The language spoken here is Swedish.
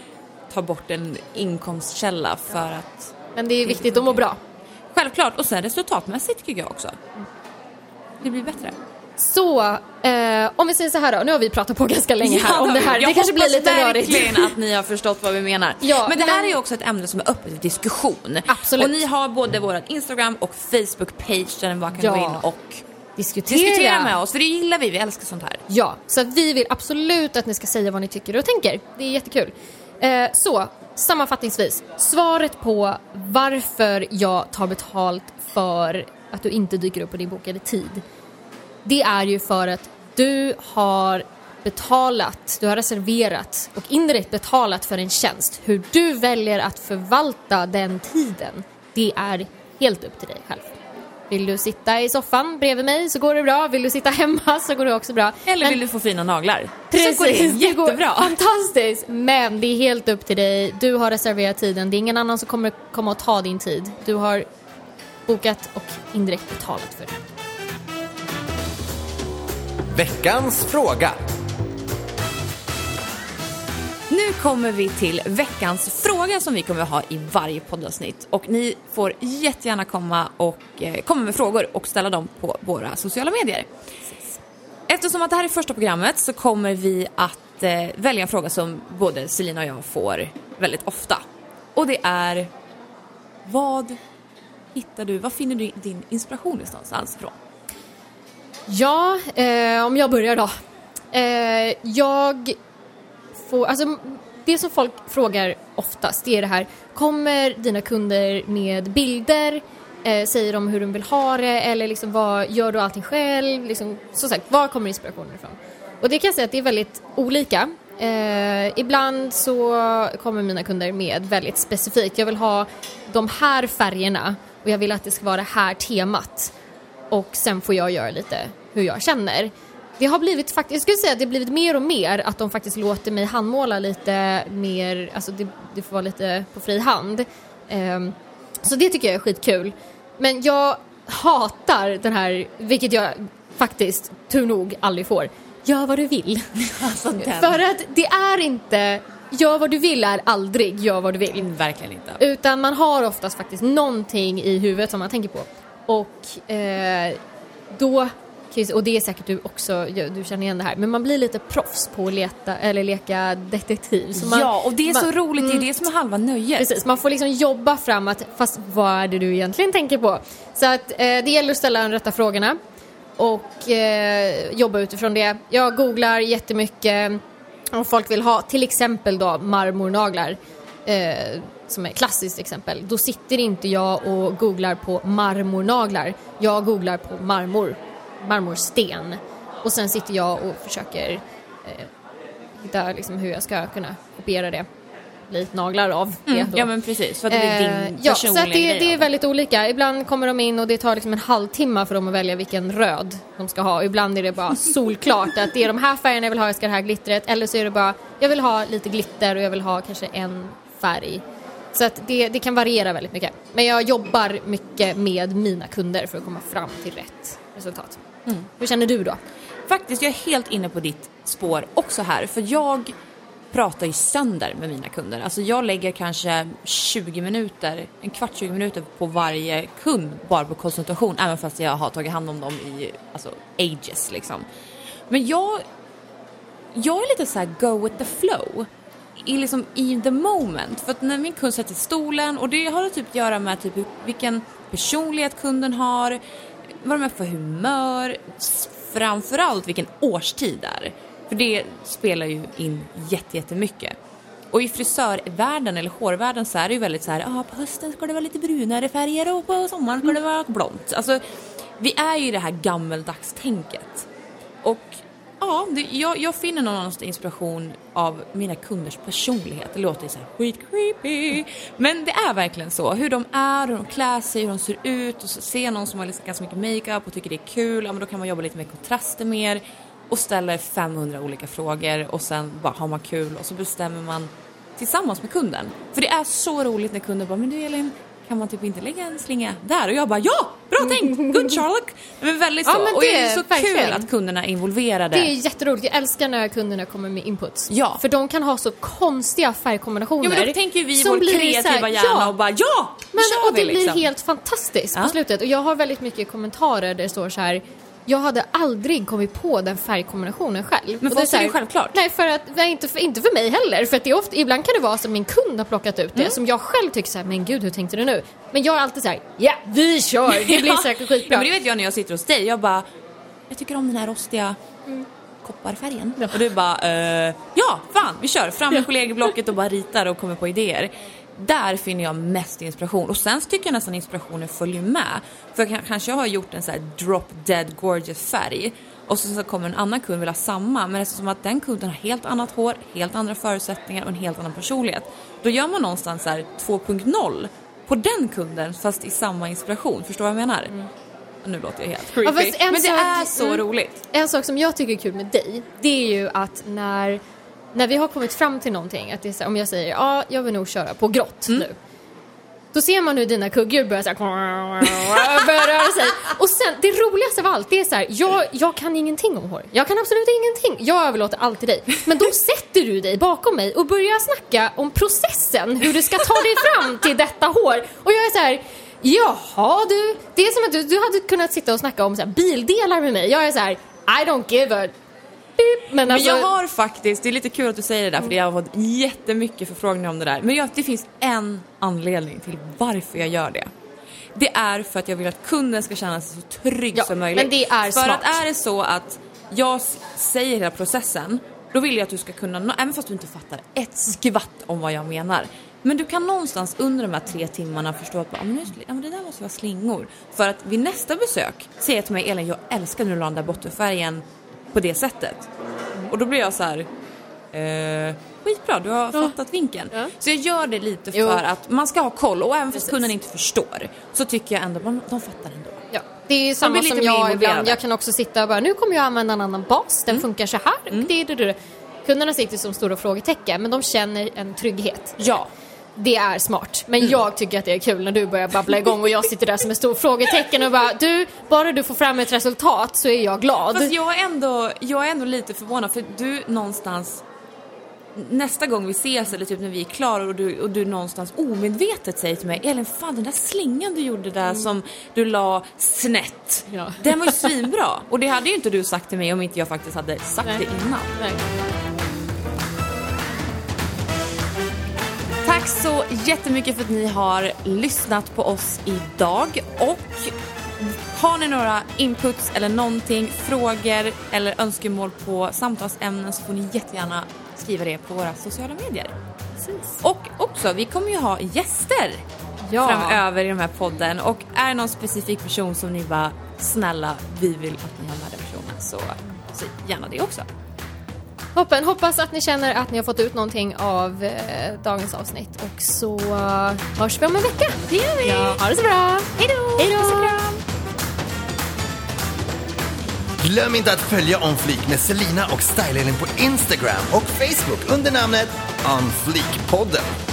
ta bort en inkomstkälla för att Men det är viktigt att må bra. Självklart, och sen resultatmässigt tycker jag också. Det blir bättre. Så, eh, om vi säger så här då, nu har vi pratat på ganska länge här om det här. Jag det kanske blir hoppas lite rörigt. verkligen att ni har förstått vad vi menar. Ja, men det här men- är ju också ett ämne som är öppet för diskussion. Absolut. Och ni har både vår Instagram och Facebook-page där ni bara kan Ja. gå in och Diskutera. diskutera med oss. För det gillar vi, vi älskar sånt här. Ja, så vi vill absolut att ni ska säga vad ni tycker och tänker. Det är jättekul. Eh, så, sammanfattningsvis. Svaret på varför jag tar betalt för att du inte dyker upp på din bokade tid. Det är ju för att du har betalat, du har reserverat och indirekt betalat för en tjänst. Hur du väljer att förvalta den tiden, det är helt upp till dig själv. Vill du sitta i soffan bredvid mig så går det bra. Vill du sitta hemma så går det också bra. Eller Men- vill du få fina naglar? Precis, Så går det det går jättebra. fantastiskt. Men det är helt upp till dig. Du har reserverat tiden. Det är ingen annan som kommer komma och ta din tid. Du har bokat och indirekt betalat för det. Veckans fråga. Nu kommer vi till veckans fråga som vi kommer att ha i varje poddavsnitt. Och ni får jättegärna komma och eh, komma med frågor och ställa dem på våra sociala medier. Eftersom att det här är första programmet så kommer vi att eh, välja en fråga som både Selina och jag får väldigt ofta. Och det är vad hittar du, vad finner du din inspiration någonstans ifrån? Ja, eh, om jag börjar då. Eh, jag får, alltså det som folk frågar oftast det är det här, kommer dina kunder med bilder, eh, säger de hur de vill ha det eller liksom vad, gör du allting själv? Liksom, som sagt, var kommer inspirationen ifrån? Och det kan jag säga att det är väldigt olika. Eh, ibland så kommer mina kunder med väldigt specifikt, jag vill ha de här färgerna och jag vill att det ska vara det här temat. Och sen får jag göra lite hur jag känner. Det har blivit faktiskt, jag skulle säga att det har blivit mer och mer att de faktiskt låter mig handmåla lite mer, alltså det, det får vara lite på fri hand. Um, så det tycker jag är skitkul. Men jag hatar den här, vilket jag faktiskt tur nog aldrig får, gör vad du vill. Alltså, För att det är inte, gör vad du vill är aldrig gör vad du vill. Verkligen inte. Utan man har oftast faktiskt någonting i huvudet som man tänker på. Och eh, då, och det är säkert du också, du känner igen det här, men man blir lite proffs på att leta, eller leka detektiv. Man, ja, och det är man, så roligt, det är mm, det som är halva nöjet. Precis, man får liksom jobba fram att, fast vad är det du egentligen tänker på? Så att eh, det gäller att ställa de rätta frågorna och eh, jobba utifrån det. Jag googlar jättemycket om folk vill ha till exempel då marmornaglar eh, som är ett klassiskt exempel. Då sitter inte jag och googlar på marmornaglar. Jag googlar på marmor, marmorsten och sen sitter jag och försöker eh, hitta liksom hur jag ska kunna kopiera det bli naglar av det mm. Ja men precis, för att det är din Eh, Ja, så personliga att det, grej det är väldigt olika. Ibland kommer de in och det tar liksom en halvtimme för dem att välja vilken röd de ska ha. Ibland är det bara solklart att det är de här färgerna jag vill ha, jag ska ha det här glittret. Eller så är det bara, jag vill ha lite glitter och jag vill ha kanske en färg. Så att det, det kan variera väldigt mycket. Men jag jobbar mycket med mina kunder för att komma fram till rätt resultat. Mm. Hur känner du då? Faktiskt, jag är helt inne på ditt spår också här. För jag pratar ju sönder med mina kunder. Alltså jag lägger kanske 20 minuter, en kvart 20 minuter på varje kund bara på konsultation. Även fast jag har tagit hand om dem i alltså, ages liksom. Men jag, jag är lite så här go with the flow. I, liksom, I the moment. För att när min kund sätter stolen och det har typ att göra med typ vilken personlighet kunden har, vad de är för humör, framförallt vilken årstid det är. För det spelar ju in jättemycket. Och i frisörvärlden eller hårvärlden så är det ju väldigt så här, ah, på hösten ska det vara lite brunare färger och på sommaren ska det vara blont. Alltså, vi är ju i det här gammeldagstänket. Och ja, det, jag, jag finner någonstans inspiration av mina kunders personlighet. Det låter ju så här skit creepy. Men det är verkligen så. Hur de är, hur de klär sig, hur de ser ut. Och så ser någon som har liksom ganska mycket makeup och tycker det är kul, ja men då kan man jobba lite med kontraster mer och ställer 500 olika frågor och sen bara har man kul och så bestämmer man tillsammans med kunden. För det är så roligt när kunden bara, men du Elin, kan man typ inte lägga en slinga där? Och jag bara, ja! Bra tänkt! Good Charlotte! Men väldigt så. Ja, men och det det är så verkligen. kul att kunderna är involverade. Det är jätteroligt. Jag älskar när kunderna kommer med inputs. Ja. För de kan ha så konstiga färgkombinationer. Ja men då tänker vi som vår blir kreativa här, hjärna ja, och bara ja! Men, kör och det vi, blir liksom. helt fantastiskt Ja. på slutet. Och jag har väldigt mycket kommentarer där det står så här jag hade aldrig kommit på den färgkombinationen själv. Men för är oss är det självklart. Nej, för att, nej inte, för, inte för mig heller. För att det är ofta, ibland kan det vara som min kund har plockat ut det, Mm. som jag själv tycker så här, men gud hur tänkte du nu? Men jag är alltid så här, ja vi kör, det blir säkert skitbra. Ja, men det vet jag när jag sitter hos dig. Jag bara, jag tycker om den här rostiga Mm. kopparfärgen. Och du bara, eh, ja fan vi kör. Fram med kollegieblocket och bara ritar och kommer på idéer. Där finner jag mest inspiration och sen tycker jag nästan inspirationen följer med. För jag kan- kanske jag har gjort en så här drop dead gorgeous färg och så, så kommer en annan kund vill ha samma men eftersom att den kunden har helt annat hår, helt andra förutsättningar och en helt annan personlighet. Då gör man någonstans så här 2.0 på den kunden fast i samma inspiration. Förstår du vad jag menar? Nu låter jag helt creepy. Mm. Ja, men det sak- är så mm. roligt. En sak som jag tycker är kul med dig, det är ju att när, när vi har kommit fram till någonting, att det är så, här, om jag säger ja, jag vill nog köra på grått Mm. nu. Då ser man hur dina kugghjul börjar, så här, börjar röra sig. Och sen, det roligaste av allt, det är så här, jag, jag kan ingenting om hår. Jag kan absolut ingenting. Jag överlåter allt till dig. Men då sätter du dig bakom mig och börjar snacka om processen, hur du ska ta dig fram till detta hår. Och jag är så här, jaha du, det är som att du, du hade kunnat sitta och snacka om så här, bildelar med mig. Jag är så här, I don't give a beep. Men, alltså, Men jag har faktiskt, det är lite kul att du säger det där för jag har fått jättemycket förfrågningar om det där. Men jag, det finns en anledning till varför jag gör det. Det är för att jag vill att kunden ska känna sig så trygg Ja, som möjligt. men det är för smart. att är det så att jag säger hela processen, då vill jag att du ska kunna, även fast du inte fattar ett skvatt om vad jag menar. Men du kan någonstans under de här tre timmarna förstå att "Ja, men, nu, sli- ja, men det där måste vara slingor. För att vid nästa besök säger jag till mig, Elin jag älskar när du la den där bottenfärgen på det sättet. Och då blir jag så här. Eh, skitbra, du har fattat vinkeln. Ja. Så jag gör det lite Jo. för att man ska ha koll och även fast kunden inte förstår så tycker jag ändå att de fattar ändå. Ja, det är samma som jag ibland. Jag kan också sitta och bara, nu kommer jag använda en annan bas, den funkar så här. Det, det, det. Kunderna sitter som stora frågetecken, men de känner en trygghet. Ja. Det är smart. Men jag tycker att det är kul när du börjar babbla igång och jag sitter där som ett stort frågetecken och bara, du, bara du får fram ett resultat så är jag glad. Fast jag är, ändå, jag är ändå lite förvånad för du någonstans Nästa gång vi ses eller typ när vi är klara och du, och du någonstans omedvetet säger till mig Elin fan den där slingan du gjorde där som du la snett Ja. Den var ju svinbra och det hade ju inte du sagt till mig om inte jag faktiskt hade sagt Nej. det innan. Nej. Tack så jättemycket för att ni har lyssnat på oss idag och har ni några inputs eller någonting, frågor eller önskemål på samtalsämnen så får ni jättegärna skriva det på våra sociala medier. Precis. Och också, vi kommer ju ha gäster Ja. framöver i den här podden och är det någon specifik person som ni bara snälla, vi vill att ni har med den personen så, så gärna det också. Hoppen, hoppas att ni känner att ni har fått ut någonting av eh, dagens avsnitt och så eh, hörs vi om en vecka. Det gör vi! Ja, ha det så bra! Hej då! Hej då! Glöm inte att följa On Fleek med Selina och Style på Instagram och Facebook under namnet On Fleek-podden.